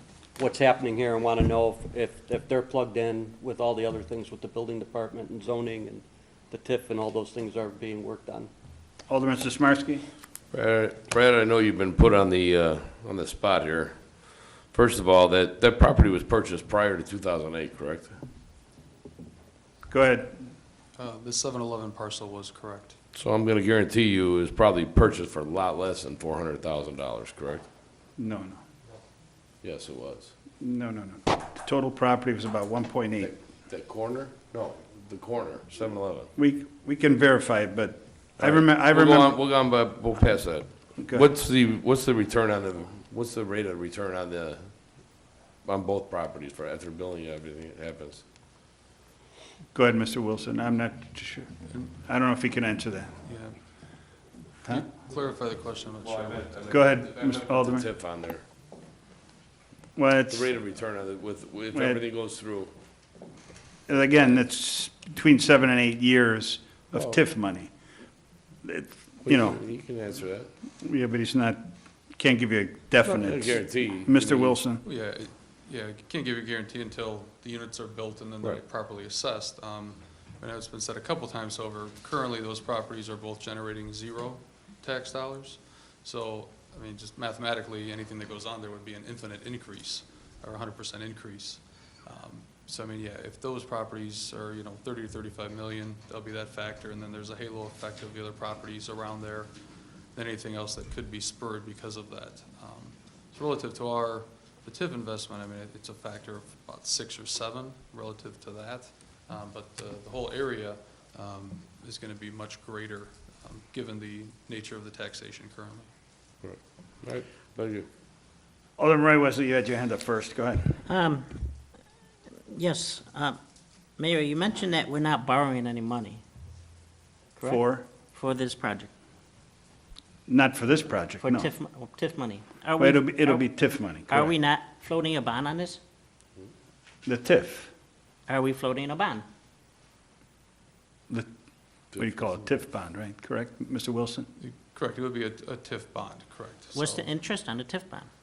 what's happening here and want to know if, if- if they're plugged in with all the other things with the building department and zoning and the TIF and all those things are being worked on. Alderman Sismarski? Brad, Brad, I know you've been put on the, uh, on the spot here. First of all, that, that property was purchased prior to 2008, correct? Go ahead. Uh, The 7-Eleven parcel was correct. So I'm going to guarantee you it was probably purchased for a lot less than $400,000, correct? No, no, Yes, it was. no, no, no. The Total property was about 1.8. That corner? No, the corner, 7-Eleven. We, we can verify, it, but I remember, I remember, We'll go on, but we'll pass that. Okay. What's the, what's the return on the, what's the rate of return on the, on both properties for after billing and everything that happens? go ahead, Mr. Wilson, I'm not sure. I don't know if he can answer that. Yeah. Huh? Clarify the question, I'm not sure. what- Go ahead, Mr. Alderman. Tip on there. Well, The it's, rate of return on it with, if Right. everything goes through, again, it's between seven and eight years of Oh. TIF money. It- You know, you can answer that. yeah, but he's not, can't give you a I definite. guarantee. Mr. Wilson, Yeah, it- yeah, I can't give you a guarantee until the units are built and then they're Right. properly assessed. Um, And it's been said a couple times over, currently those properties are both generating zero tax dollars. So, I mean, just mathematically, anything that goes on there would be an infinite increase or hundred percent increase. Um, So I mean, yeah, if those properties are, you know, thirty to thirty-five million, that'll be that factor. And then there's a halo effect of the other properties around there than anything else that could be spurred because of that. Um, So relative to our, the TIF investment, I mean, it- it's a factor of about six or seven relative to that. Um, But the, the whole area um, is going to be much greater, um, given the nature of the taxation currently. Right, thank you. Alderman Roy Wesley, you had your hand up first, go ahead. Um, Yes, uh, Mayor, you mentioned that we're not borrowing any money. correct? For, For this project, not for this project, for no. TIF, mo- TIF money. Are Well, we- It'll be, it'll are- be TIF money, Are we correct? not floating a bond on this? The TIF, Are we floating a bond? the, what do you call it, TIF bond, right, correct, Mr. Wilson? Correct, it would be a a TIF bond, correct. What's So- the interest on the TIF bond?